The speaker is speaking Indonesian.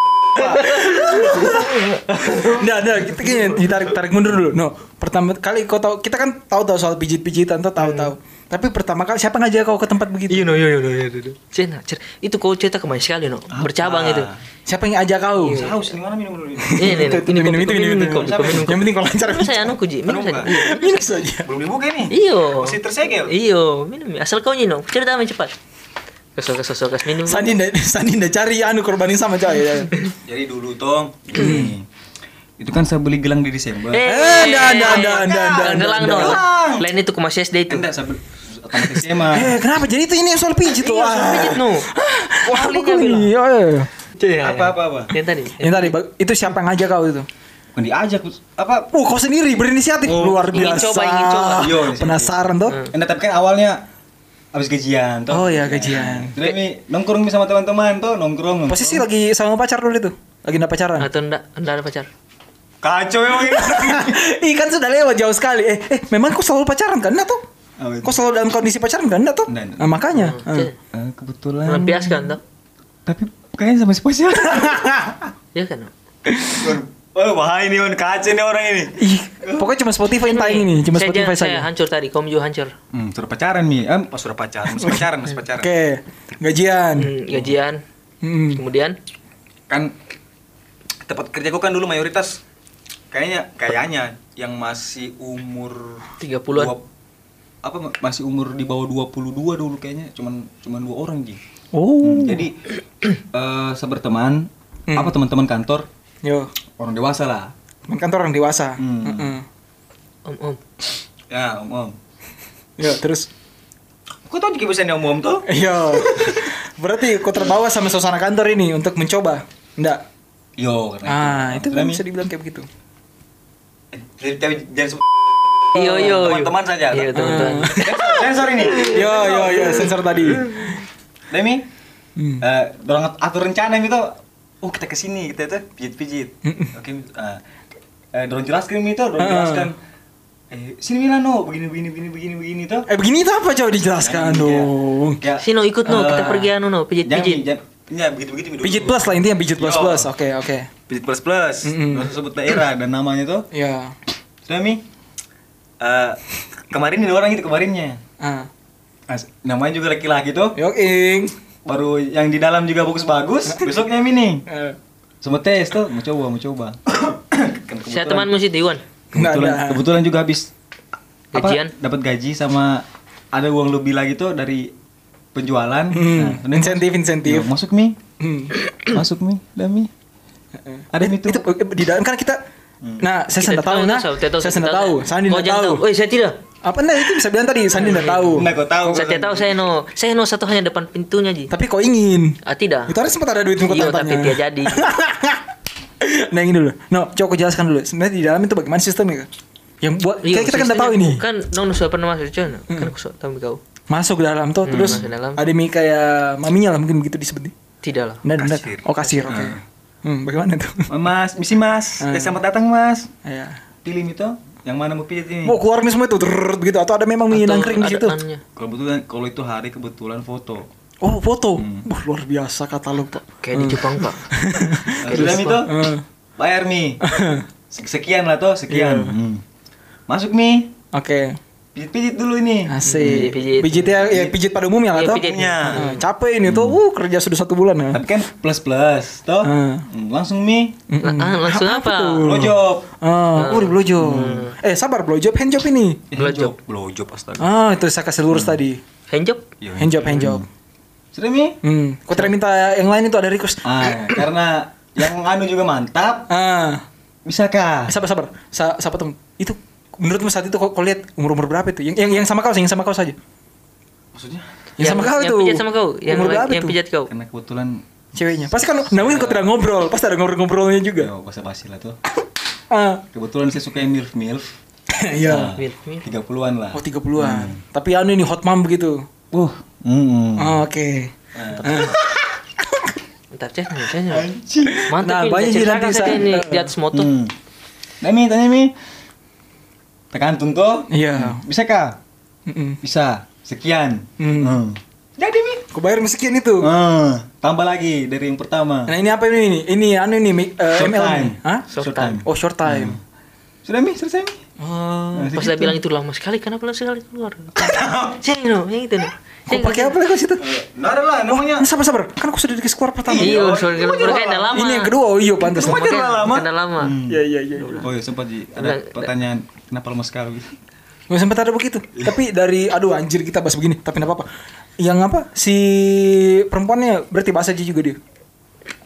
Nggak, nggak, Nah, kita gini, ditarik tarik mundur dulu. No, pertama kali kau tahu, kita kan tahu tahu soal pijit-pijitan tuh tahu-tahu. Tapi pertama kali siapa ngajak kau ke tempat begitu? no yo yo yo Cina, cer- nah, itu kau cerita kemarin sekali no bercabang itu Siapa yang ajak kau? haus nih mana minum dulu. ini ini Itu, itu, ini minum, itu, kopi, minum, kopi, kopi, itu, minum. kopi, Yang kopi. penting kalau lancar. minum saya anu kuji minum saya Iya. Minus aja. Belum dibuka nih. Iyo. Iya. Masih tersegel. Iyo, minum asal kau nyino. Cerita main cepat. Kesel kesel kesel kesel minum. Sandi nda, Sandi nda cari anu korbanin sama coy. Jadi dulu, Tong. Gini. Itu kan saya beli gelang di Desember. Eh, Eh, nda, nda, nda, nda, nda, Gelang nda. dong. Lain itu ke Mas SD itu. Enggak, Kan saya beli anak SMA. Eh, kenapa? Jadi itu ini soal pijit tuh. Iya, ah. pijit no. Wah, Kali apa nggak kali bilang. ya, ini? Iya. Apa, apa, apa? Yang tadi. Yang tadi Bang, itu siapa yang ngajak kau itu? Bukan diajak apa Uh, kau sendiri berinisiatif Oh, luar ingin biasa. Hmm. coba, ingin coba. Iya, inisiatif. Penasaran tuh? Nah, tapi kan awalnya habis gajian toh. Oh ya gajian. Jadi mi nongkrong mi sama teman-teman toh, nongkrong. nongkrong. Posisi lagi sama pacar dulu itu. Lagi ndak pacaran. Atau enggak, enggak ada pacar. kacau emang ini. Ih kan sudah lewat jauh sekali. Eh, eh memang kok selalu pacaran kan? Enggak tuh. Apa itu? Kok selalu dalam kondisi pacaran kan? Enggak tuh. Nggak, nggak. Nah, makanya. Hmm. eh. Eh, kebetulan. Melampiaskan tuh. Tapi kayaknya sama si Posya. Ya kan. Oh, bahaya nih, on kacau nih orang ini. Ih, pokoknya cuma Spotify yang tayang ini, cuma Saya Spotify jangan- saya saja. hancur tadi, kamu juga hancur. Hmm, sudah pacaran mi. Eh, pas sudah pacaran, masih pacaran, masih pacaran. Oke, gajian. Hmm, gajian. Hmm. Kemudian Kan tempat kerjaku kan dulu mayoritas kayaknya kayaknya yang masih umur 30-an. dua- apa masih umur di bawah 22 dulu kayaknya cuman cuman dua orang Ji. Oh. Jadi eh saya berteman Hmm. apa teman-teman kantor Yo, orang dewasa lah. teman kantor orang dewasa. Hmm. Mm-mm. om-om. Ya, om. om. Yo, terus Kok tau juga bisa nih om om tuh? Yo. Berarti kau terbawa sama suasana kantor ini untuk mencoba. Enggak. Yo, karena Ah, itu kan Tapi- bisa dibilang kayak begitu. Tapi tapi jangan sebut Yo yo. yo. teman-teman saja. Hmm. Iya, teman-teman. Sensor- Sensor ini. Yo, yo, yo, sensor tadi. Demi, Hmm. eh dorong atur rencana gitu. Oh, kita ke sini, kita itu pijit-pijit. Oke, eh eh, dorong jelaskan itu, dorong Hmm, Ah. jelaskan. Eh, sini Milano, begini begini begini begini begini tuh. Eh begini itu apa coba dijelaskan dong. Ya, Sino ikut no, eh, kita pergi anu jangan, no, Mi, pijit-pijit. jangan. Ya, begitu-begitu Mi, dulu. Pijit plus Hmm, lah intinya pijit plus Yo. plus. Oke, oke. Pijit plus plus. Mm-mm. Nggak usah sebut daerah dan namanya tuh. Ya. Sudah Mi. Eh, kemarin ada orang itu kemarinnya. Ah. As- namanya juga laki-laki tuh. Yo ing. Baru yang di dalam juga bagus-bagus. Besoknya Mi nih. Semua tes tuh, mau coba, mau coba. Kan kebetulan- Saya temanmu si Dewan. Enggak kebetulan, ada. kebetulan juga habis apa, Gajian. dapat gaji sama ada uang lebih lagi tuh dari penjualan. Hmm, Nah, insentif Yo, insentif. masuk Mi. Hmm. Masuk Mi, Dami. Ada Mi Eh. itu, tuh. di dalam kan kita Nah, saya Kita sudah tahu nah. Sob, Saya sudah tahu, Sandi Kau sudah jangan tahu. Eh, saya tidak. Apa nah itu bisa bilang tadi Sandi sudah tahu. Enggak kau tahu. Saya tidak tahu saya no. Saya no satu hanya depan pintunya, Ji. Tapi kau ingin. Ah, tidak. Itu harus sempat ada duit Iya, muka tapi dia jadi. nah ini dulu. No, coba aku jelaskan dulu. Sebenarnya di dalam itu bagaimana sistemnya? Kak? Yang buat Iya, kayak kita kan udah sistemnya- tahu ini. Kan dong no, sudah pernah masuk cuy. Kan aku sudah tahu kau. Masuk ke dalam tuh Hmm, terus masuk ke dalam. ada mi kayak maminya lah mungkin begitu disebut. Tidak lah. Nggak, nggak. Kasir. Oh kasir, oke. Hmm, bagaimana tuh? Oh, Mas, misi Mas. Eh, Ah. Selamat datang Mas. Iya. Pilih Mi tuh. Yang mana mau pijit ini? Mau keluar nih semua itu drrrr, begitu atau ada memang mi Atau nangkring di ada kan situ? anunya. Kalau kebetulan kalau itu hari kebetulan foto. Oh, foto. Wah, luar biasa katalog, Pak. Kayak di Jepang, Pak. Nah, Sudah Mi tuh. Eh, Bayar Mi. Sek- Sekian lah tuh, Iya. sekian. Hmm. Masuk Mi. Oke. Pijit-pijit dulu ini. Ah, Asik. Hmm. Pijit, pijit. Pijit, ya, ya pijit pada umumnya lah Iya, Ah, tuh. pijit. Nah, capek ini tuh. Uh, kerja sudah satu bulan ya. Tapi kan plus plus toh. Ah. Hmm, Langsung Mi. Lah, ah, langsung Hmm. apa? Blow job. Hmm. Ah, uh, blowjob. Eh, sabar blowjob, handjob ini. Blow Eh, job. Blow job astaga. Ah, itu saya kasih Hmm. lurus tadi. Handjob? Yo. Ah, Handjob, handjob. Sudah Mi? Hmm. Kau tidak minta yang lain itu ada request. Ah, karena yang anu juga mantap. Ah, Bisakah? sabar, sabar. Sa sabar tem. Itu menurutmu saat itu kau, kau lihat umur umur berapa itu? Yang yang, yang sama kau sih, yang sama kau saja. Maksudnya? Yang, Ya, sama kau yang itu. pijat sama kau, yang umur berapa yang itu? pijat kau. Karena kebetulan Ceweknya. Pasti kan, nah mungkin kau tidak ngobrol. Pasti ada ngobrol-ngobrolnya juga. yo bahasa basi ya, lah tuh. Ah, Kebetulan saya suka yang milf milf. iya. Milf, milf. 30-an lah. Oh 30-an. Tapi anu ini hot mom begitu. Uh. Mm. Oh, Oke. Mantap, Ceh. Mantap, Ceh. Mantap. Nah, ini, banyak ceritakan nanti saya saya- ini di atas motor. Hmm. Nah, Mi, tanya Mi. Tergantung tuh. Iya. Bisa kah? Mm-mm. Bisa. Sekian. Hmm. Hmm. Jadi Mi. Kau bayar sekian itu. Hmm. Tambah lagi dari yang pertama. Nah ini apa ini ini? Ini anu ini mi- eh, Short ML time. ini. Hah? Short Short time. Oh short time. Sudah Mi, selesai Mi. Oh. Nah, Pas segitu. dia bilang itu lama sekali, kenapa lama sekali keluar? Ceng, no, yang itu no. Kau Ceng, pakai no. apa lah kau situ? Oh, Nggak ada lah namanya. Nah, sabar sabar. Kan aku sudah dikasih keluar pertama. Iya, suara keluar kan udah lama. Ini yang kedua. Oh iya pantas. Itu lama. aja udah lama. Udah lama. Iya iya iya. Oh iya sempat Ji, Udah, ada udah. pertanyaan kenapa lama sekali. Gak sempat ada begitu. Tapi dari aduh anjir kita bahas begini. Tapi nggak apa-apa. Yang apa? Si perempuannya berarti bahasa aja juga dia.